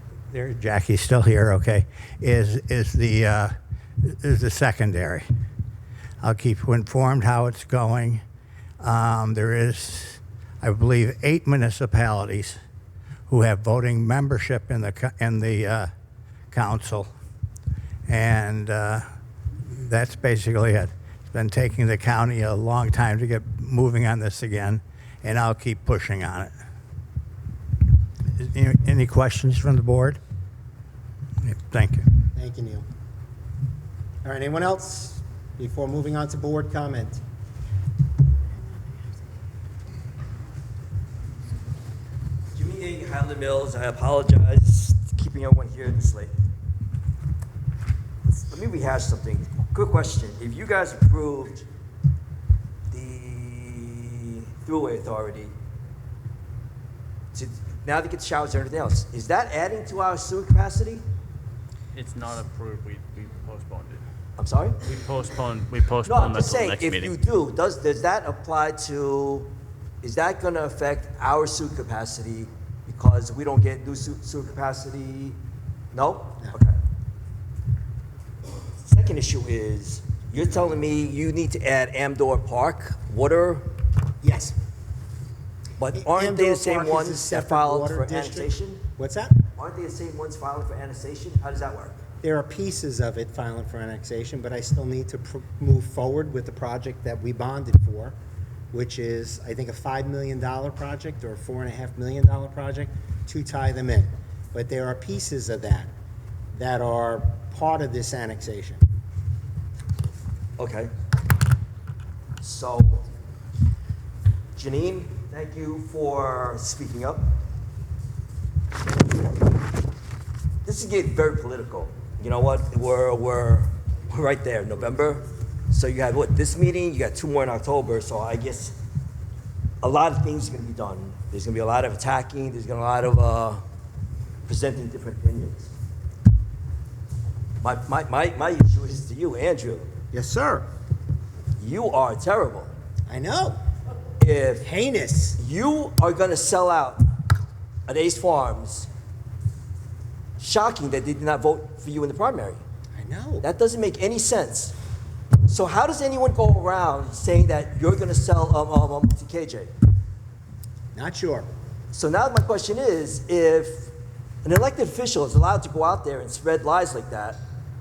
there, Jackie's still here, okay, is, is the, uh, is the secondary. I'll keep you informed how it's going. Um, there is, I believe, eight municipalities who have voting membership in the, co- in the, uh, council. And, uh, that's basically it. It's been taking the county a long time to get moving on this again, and I'll keep pushing on it. Any- Any questions from the board? Yeah, Thank you. Thank you, Neil. All right, anyone else before moving on to board comment? Jimmy A. Highland Mills, I apologize for keeping everyone here this late. Let me rehash something. Good question. If you guys approved the throughway authority, to, now they get showers and everything else, is that adding to our sewer capacity? It's not approved, we, we postponed it. I'm sorry? We postponed, we No, I'm postponed that just till the saying, next if you meeting. do, does, does that apply to, is that gonna affect our sewer capacity because we don't get new sewer, sewer capacity? No? No. Okay. Second issue is, you're telling me you need to add Amdor Park water, Yes. but aren't they Amdahl the Park same is a ones that separate filed water for district. annexation? What's that? Aren't they the same ones filing for annexation? How does that work? There are pieces of it filing for annexation, but I still need to pr- move forward with the project that we bonded for, which is, I think, a $5 million project or a $4.5 million project to tie them in. But there are pieces of that that are part of this annexation. Okay. So, Janine, thank you for speaking up. This is getting very political. You know what? We're, we're, we're right there, November. So you got what, this meeting, you got two more in October, so I guess a lot of things are gonna be done. There's gonna be a lot of attacking, there's gonna be a lot of, uh, presenting different opinions. My, my, my, my issue is to you, Andrew. Yes, sir. You are terrible. I know. If Heinous. you are going to sell out at Ace Farms, shocking that they did not vote for you in the primary. I know. That doesn't make any sense. So how does anyone go around saying that you're going to sell um, um, um, to KJ? Not sure. So now my question is, if an elected official is allowed to go out there and spread lies like that,